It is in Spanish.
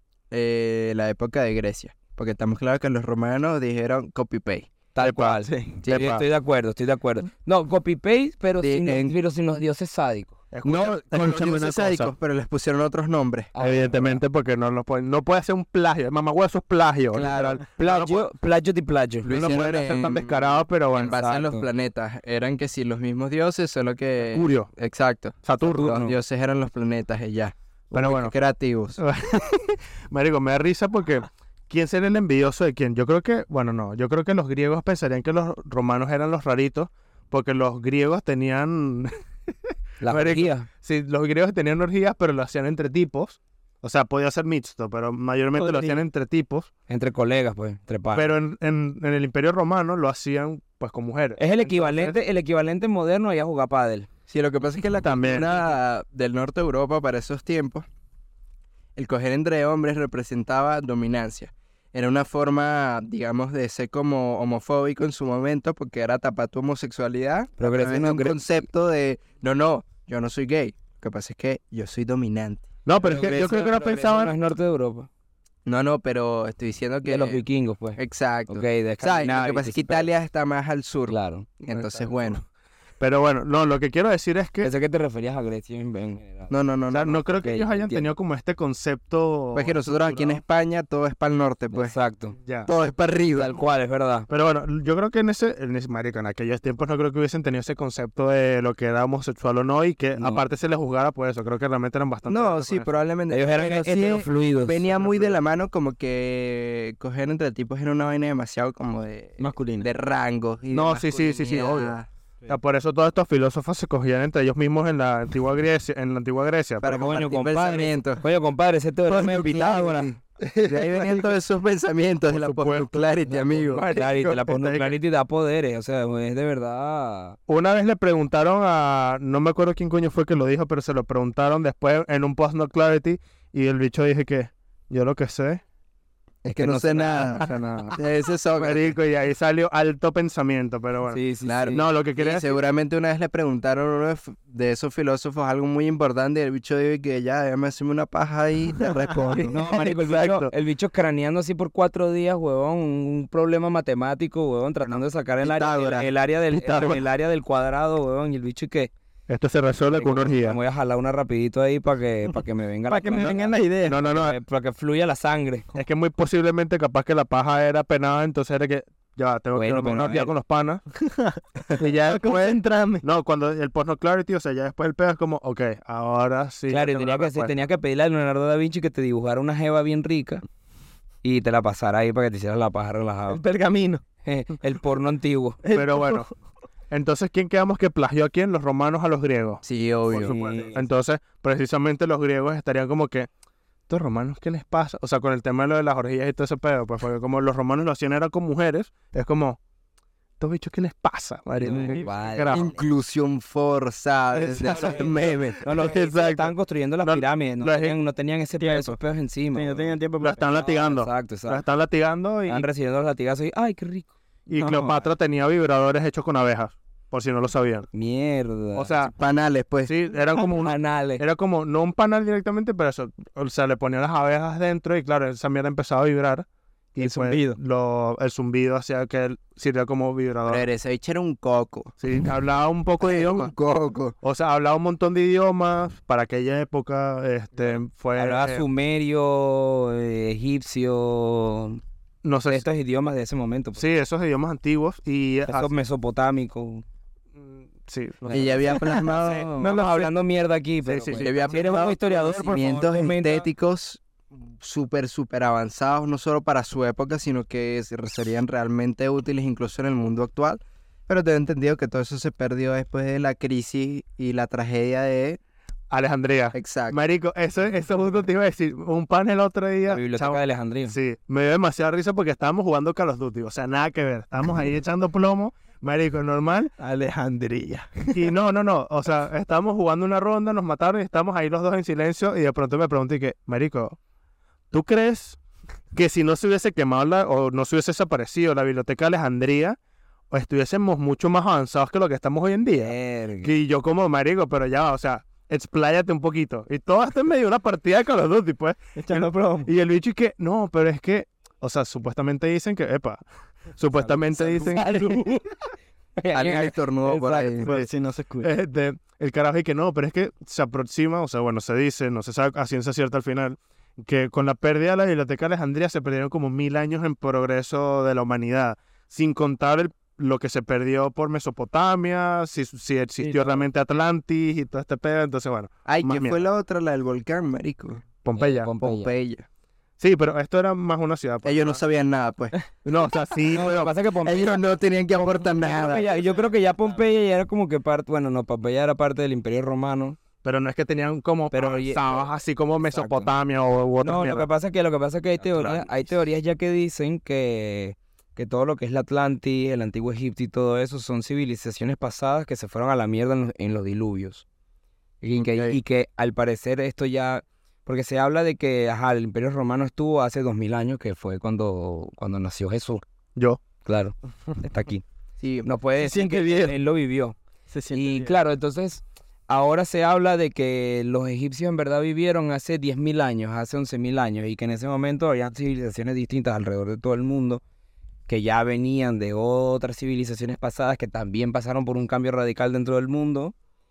eh, la época de Grecia. Porque estamos claros que los romanos dijeron copy-paste. Tal cual. Sí. Sí, Epa. estoy de acuerdo, estoy de acuerdo. No, copy-paste, pero, De- sin los- en- pero sin los dioses sádicos. Escucha, Los escúchame una dioses cosa. sádicos, pero les pusieron otros nombres. Ah, Evidentemente, porque no, nos pueden- no puede ser un plagio. Mamá huevo, eso es plagio. Claro. literal. Plagio. Plagio, plagio de plagio. Lo No lo hicieron pueden hacer tan en- descarado, pero En bueno. base a los Exacto. planetas. Eran que sí, los mismos dioses, solo que... Curio, Exacto. Saturno. Los dioses eran los planetas y ya. Pero Uy, bueno. qué creativos. Marico, me da risa porque ¿quién será el envidioso de quién? Yo creo que, bueno, no, yo creo que los griegos pensarían que los romanos eran los raritos porque los griegos tenían, La Marico. orgía. sí, los griegos tenían orgías, pero lo hacían entre tipos. O sea, podía ser mixto, pero mayormente lo hacían entre tipos. Entre colegas, pues, entre Ah. panas. Pero en, en- en el Imperio Romano lo hacían pues con mujeres. es el equivalente, el equivalente moderno a ir a jugar pádel. Sí, lo que pasa es que la También. cultura del norte de Europa para esos tiempos, el coger entre hombres representaba dominancia. Era una forma, digamos, de ser como homofóbico en su momento porque era tapar tu homosexualidad. Pero Pero Grecia es no, un Gre- concepto de, no, no, yo no soy gay. Lo que pasa es que yo soy dominante. No, pero es Grecia- que yo creo que no pero Grecia no pensaban... es norte de Europa. No, no, pero estoy diciendo que... De los vikingos, pues. Exacto. Ok, de ¿Sabes? Lo Escandinavia que y pasa es que ese pedo. Italia está más al sur. Claro. Entonces, bueno. Pero bueno, no, lo que quiero decir es que... Pensé que te referías a Grecia en, en general. No, no, no. o sea, no, no creo que ok, ellos hayan entiendo. tenido como este concepto... Pues que nosotros aquí en estructurado. España todo es para el norte, pues. Exacto. Ya. Todo es para arriba. Tal cual, es verdad. Pero bueno, yo creo que en ese, en ese- marico, en aquellos tiempos no creo que hubiesen tenido ese concepto de lo que era homosexual o no y que No. aparte se les juzgara por eso. Creo que realmente eran bastante. No, abiertos sí, con eso. probablemente. Ellos este eran pero sí, heterofluidos. venía muy de la mano como que coger entre tipos era una vaina demasiado como de, Masculino. de rangos. y de No, sí, sí, sí, sí, masculinidad. O sea, por eso todos estos filósofos se cogían entre ellos mismos en la antigua Grecia. En la antigua Grecia. Para Pero coño, compartir compadre. pensamientos. Oye, compadre, ese teorema de Post-nuclearity. Pitágoras. De ahí venían todos esos pensamientos de la supuesto. post-nuclarity, amigo. Clarity, la está ahí. postnuclearity da poderes, o sea, es de verdad. Una vez le preguntaron a. No me acuerdo quién coño fue que lo dijo, pero se lo preguntaron después en un post No Clarity y el bicho dije que. Yo lo que sé. Es que no sé nada. O sea, nada. Ese es Sócrates. Marico, y ahí salió alto pensamiento, pero bueno. sí, sí, claro. sí. No, lo que Y quería decir. seguramente una vez le preguntaron a uno de f- de esos filósofos algo muy importante y el bicho dijo que ya, déjame hacerme una paja ahí y te respondo. No, marico, el bicho, Exacto. el bicho craneando así por cuatro días, huevón, un, un problema matemático, huevón, tratando de sacar el área, el, Pitágoras. el área del, el, Pitágoras. el área del cuadrado, huevón, y el bicho que Esto se resuelve con una me orgía. voy a jalar una rapidito ahí para que, para que me venga Para que me vengan las ideas. No, no, no. para que fluya la sangre. Es que muy posiblemente capaz que la paja era penada, entonces era que ya tengo Bueno, eh. que tomar pero una a orgía ver. con los panas. y ya después, Concéntrame. no, cuando el post no clarity, o sea, ya después el pedo es como, ok, ahora sí. claro, y tengo tenía la que, hacer- respuesta. tenía que pedirle a Leonardo da Vinci que te dibujara una jeva bien rica y te la pasara ahí para que te hicieras la paja relajada. El pergamino. Eh, el porno antiguo. Pero bueno. Entonces, ¿quién quedamos que plagió a quién? Los romanos a los griegos. Sí, obvio. Sí. Entonces, precisamente los griegos estarían como que, ¿estos romanos qué les pasa? O sea, con el tema de lo de las orgías y todo ese pedo, pues porque como los romanos lo hacían era con mujeres, es como, ¿estos bichos qué les pasa? marico? No, vale. Carajo. Inclusión forzada. desde Exacto. esos memes. No, los egipcios Exacto. estaban construyendo las Lo- pirámides, no, lo egip- tenían, no tenían ese pe- esos pedos encima. Sí, no huevón. tenía tiempo Lo para- están latigando. Exacto, Lo exacto. están latigando y, Estaban recibiendo los latigazos y ¡ay, qué rico! y No, Cleopatra tenía vibradores hechos con abejas, por si no lo sabían. Mierda. O sea, Panales, pues. sí, eran como un, anales. era como, no un panal directamente, pero eso, o sea, le ponían las abejas dentro y claro, esa mierda empezaba a vibrar. Y El pues, zumbido. lo- el zumbido hacía que él sirviera como vibrador. Pero ese bicho era un coco. Sí, hablaba un poco de idioma. Un coco. O sea, hablaba un montón de idiomas. Para aquella época, este, fue... Hablaba eh, sumerio, eh, egipcio, no sé, estos idiomas de ese momento. pues. sí, ah, esos idiomas antiguos y... Esos mesopotámicos. sí, no sé. Y ya había plasmado No, no, hablando mierda aquí, pero sí, pues, sí. Ya había si eres un aplicado historiador, por conocimientos favor, comenta. estéticos súper, súper avanzados, no solo para su época, sino que se- serían realmente útiles incluso en el mundo actual. Pero tengo entendido que todo eso se perdió después de la crisis y la tragedia de... Alejandría. Exacto. Marico, eso, eso justo te iba a decir. Un pan el otro día. La biblioteca chamo, de Alejandría. Sí, me dio demasiada risa porque estábamos jugando Call of Duty. O sea, nada que ver. Estábamos ahí echando plomo. Marico, normal. Alejandría. Y no, no, no. O sea, estábamos jugando una ronda, nos mataron y estábamos ahí los dos en silencio. Y de pronto me pregunté que, Marico, ¿tú crees que si no se hubiese quemado la- o no se hubiese desaparecido la biblioteca de Alejandría, o estuviésemos mucho más avanzados que lo que estamos hoy en día? Verga. Y yo como, Marico, pero ya, va, o sea, expláyate un poquito. Y todo esto en medio de una partida de Call of Duty, pues. Echando promo. Y el bicho y que, no, pero es que, o sea, supuestamente dicen que, epa, supuestamente dicen... Alguien estornudó por ahí. Por si no se escucha. Este, el carajo y que no, pero es que se aproxima, o sea, bueno, se dice, no se sabe a ciencia cierta al final, que con la pérdida de la Biblioteca de Alejandría se perdieron como mil años en progreso de la humanidad, sin contar el- lo que se perdió por Mesopotamia, si, si existió todo. realmente Atlantis y todo este pedo, entonces bueno, Ay, Más ¿qué fue la otra? La del volcán, marico. Eh, Pompeya. Pompeya. sí, pero esto era más una ciudad. pues. Ellos no sabían nada, pues. No, o sea, sí, No, lo que pero... pasa es que Pompeya- Ellos no tenían que aportar yo creo nada. que ya- Yo creo que ya Pompeya ya era como que parte, bueno, no, Pompeya era parte del Imperio Romano. pero no es que tenían como Pero, pero, oye, así como exacto. Mesopotamia o u otras No, lo mierdas. que pasa es que lo que pasa es que hay teorías, hay Atlantis. teorías ya que dicen que, que todo lo que es la Atlantis, el antiguo Egipto y todo eso son civilizaciones pasadas que se fueron a la mierda en los, en los diluvios. Y que, y que al parecer esto ya, porque se habla de que ajá, el Imperio Romano estuvo hace dos mil años, que fue cuando, cuando nació Jesús. Yo. Claro, está aquí. Sí, eh, No puede decir siente que bien. él lo vivió. Se siente Y bien. claro, entonces ahora se habla de que los egipcios en verdad vivieron hace 10.000 años, hace 11.000 años, y que en ese momento había civilizaciones distintas alrededor de todo el mundo que ya venían de otras civilizaciones pasadas que también pasaron por un cambio radical dentro del mundo